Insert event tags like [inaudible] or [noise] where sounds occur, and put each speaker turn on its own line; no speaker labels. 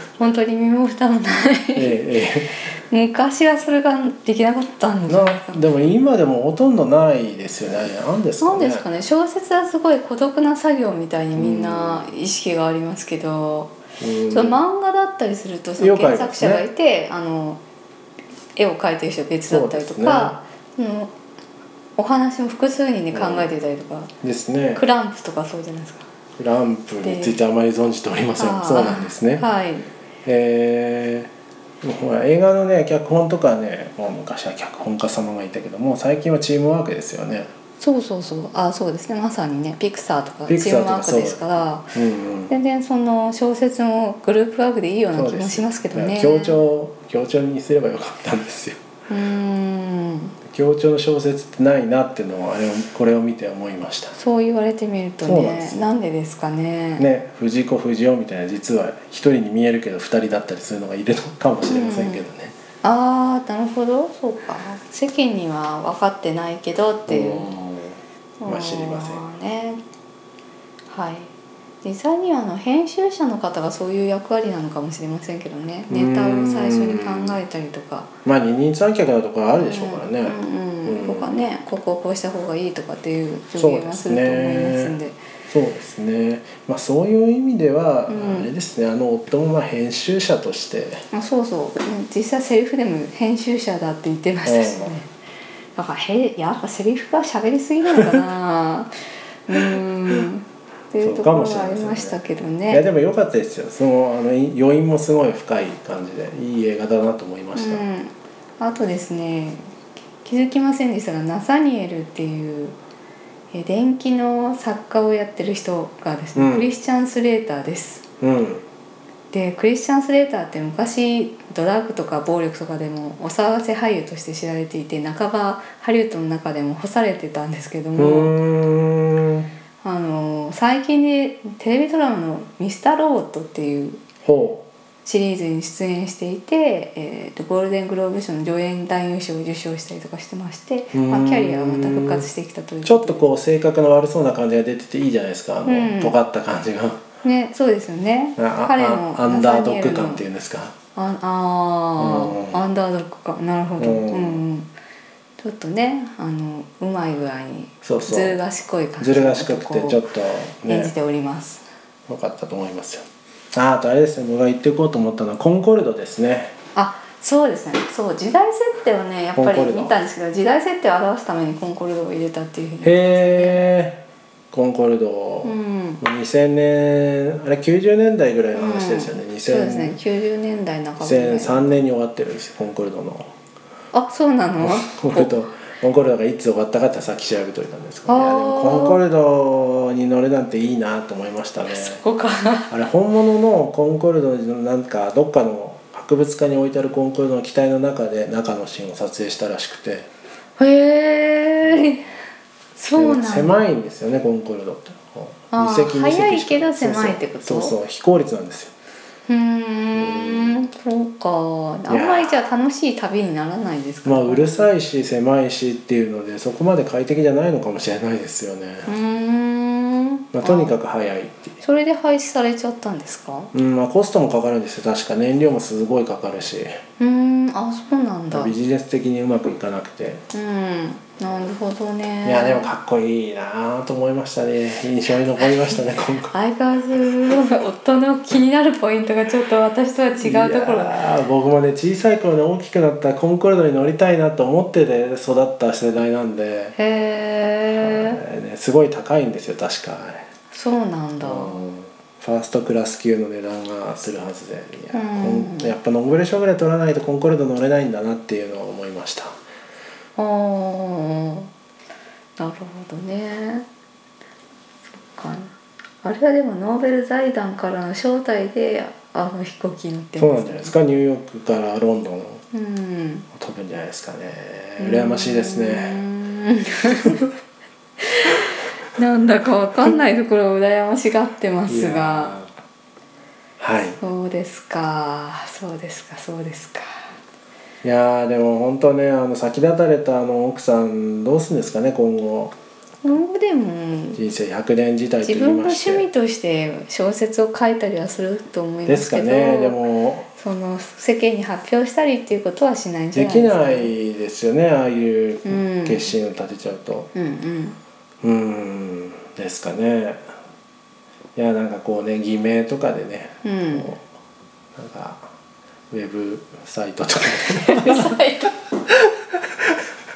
本当に身も蓋もない
ええええ
昔はそれができなかった [laughs] んだ
なでも今でもほとんどないですよね何ですか
そう
ね
ですかね小説はすごい孤独な作業みたいにみんな意識がありますけど、
うん
その漫画だったりするとそ
よ
の
くあ
原
りま
作
すね
者がいて、あの絵を描いてる人は別だったりとかそ、のお話を複数人で考えていたりとか、
ですね
クランプとかそうじゃないですか。
ランプについてあまり存じておりません
あー
そうなんですね
はい。
えーほら映画のね脚本とかねもう昔は脚本家様がいたけどもう最近はチームワークですよね
そうそうそうあそうですねまさにねピクサーとか
ピク
チ
サー
ー
と
ム
か
ワークですから
うんうん
全然その小説もグループワークでいいような
そう
気
で
もしますけどね
協調協調にすればよかったんですよ
うーん
協調の小説ってないなっていうのをあれをこれを見て思いました
そう言われてみると
そうなんで
ね
す
な
よ
んでですかね
ね藤子不二雄みたいな実は一人に見えるけど二人だったりするのがいるのかもしれませんけどね、
ああなるほどそうか世間には分かってないけどっていう
うんまあ知りません
あーねはい実際にはあの編集者の方がそういう役割なのかもしれませんけどね
うーん
ネタを最初に考えたりとか
まあ二人三脚のところあるでしょうからね、
うんうん
う
と
ん
かねここをこうした方がいいとかっていう助言はすると思いますんで
そうですねまあそういう意味では、
うん
あれですねあの夫もまあ編集者として
あそうそううん実際セリフでも編集者だって言ってましたしね、
うん
だからへやっぱセリフが喋りすぎなの
[laughs]
かなうーんっていうところはありましたけど
いや
ね
でも良かったですよそのあのい余韻もすごい深い感じでいい映画だなと思いました、
うん、あとですね気づきませんでしたがナサニエルっていうえ電気の作家をやってる人がですね、
うん
クリスチャン・スレーターです
うん、
でクリスチャン・スレーターって昔ドラッグとか暴力とかでもお騒がせ俳優として知られていて半ばハリウッドの中でも干されてたんですけど
う
も、
ーん
あの最近でテレビドラマの「ミスター・ロボット」っていう
ほ
シリーズに出演していて、えーとゴールデングローブ賞の上演男優賞を受賞したりとかしてまして、まあ、
うん
キャリアがまた復活してきたという
うちょっとこう性格の悪そうな感じが出てていいじゃないですかあの、
うん
尖った感じが
ねそうですよね
あ
彼の
あアンダードッ
ナサニエル
グ
の
感っていうんですか
ああー
うん
アンダードッグかなるほど、う
うんん
うん、ちょっとねあのうまい具合に
そうそう
ずる賢い感じ
ず
の
る賢くてちょっ
男を
と
演じ
ね
ております、
良かったと思いますよああとあれですね僕が言っていこうと思ったのはコンコルドですね
あそうですねそう時代設定をねやっぱ
コン
り
コルド
見たんですけど時代設定を表すためにコンコルドを入れたっていうふうに
へえコンコルド、
うん
2000年あれ90年代ぐらいの話ですよね、
うんそうですね
2000
90年代半ばぐらい
2003年に終わってるんですよコンコルドの
あそうなの
コンコルドコンコルドがいつ終わったかってさっき調べといたんですけど、ね、いやでも
あー
コンコルドに乗るなんていいなと思いましたね
ここか
あれ本物のコンコルドのなんかどっかの博物館に置いてあるコンコルドの機体の中で中のシーンを撮影したらしくて
へえそうなんだ
狭いんですよねコンコルドって
あー
二席二席しか
速いけど狭いってこと
そうそうそうそう非効率なんですよ
うーんそうかあ
いや
んまりじゃあ楽しい旅にならないですか
まあうる
い
さいし狭いしっていうのでそこまで快適じゃないのかもしれないですよね、
うーん、
まあ、とにか
く
く早いっていう
それで廃止されちゃったんですか
うんまあ、コストもかかるんですよ確か燃料もすごいかかるし
うーんあそうなんだう
ビジネス的にうまくいかなくて、
んなるほどね
いやでもかっこいいなと思いましたね印象に残りました
[laughs]
ね今回
相変わらず夫の気になるポイントがちょっと私とは違うとこ
い
ろ
やー僕もね小さい頃に大きくなったコンコルドに乗りたいなと思ってで育った世代なんで、
へえ
えーね、すごい高いんですよ確かあれ
そうなんだ
ファーストクラス級の値段がするはずでいや,こ
う
ん、
ん
やっぱノーベル賞ぐらい取らないとコンコルド乗れないんだなっていうのを思いました
あーなるほどねそっかあれはでもノーベル財団からの招待であの飛行機に乗って
そう
ま
なん
す
じゃない
ね
ですかニューヨークからロンドンを
うん
飛ぶんじゃないですかね羨ましいですね
うん [laughs] なんだかわかんないところを羨ましがってま
い
すが
やーはい
そうですかそうですかそうですか
いやーでも本当ねあの先立たれたあの奥さんどうするんですかね今後
今後でも
人生100年時代と
自
言い
分の
まし
趣
て
味として小説を書いたりはすると思いま
ですす
け
か
ど
ねでも
その世間に発表したりっていうことはしないんじゃ
で
ない
き
で
な、
すか
いですよねああいう
うん
決心を立てちゃうと
うんうん、
うんですかねいやなんかこうね偽名とかでね、
う
[laughs]
ん
こうなんかウェブサイトとか
うるさいと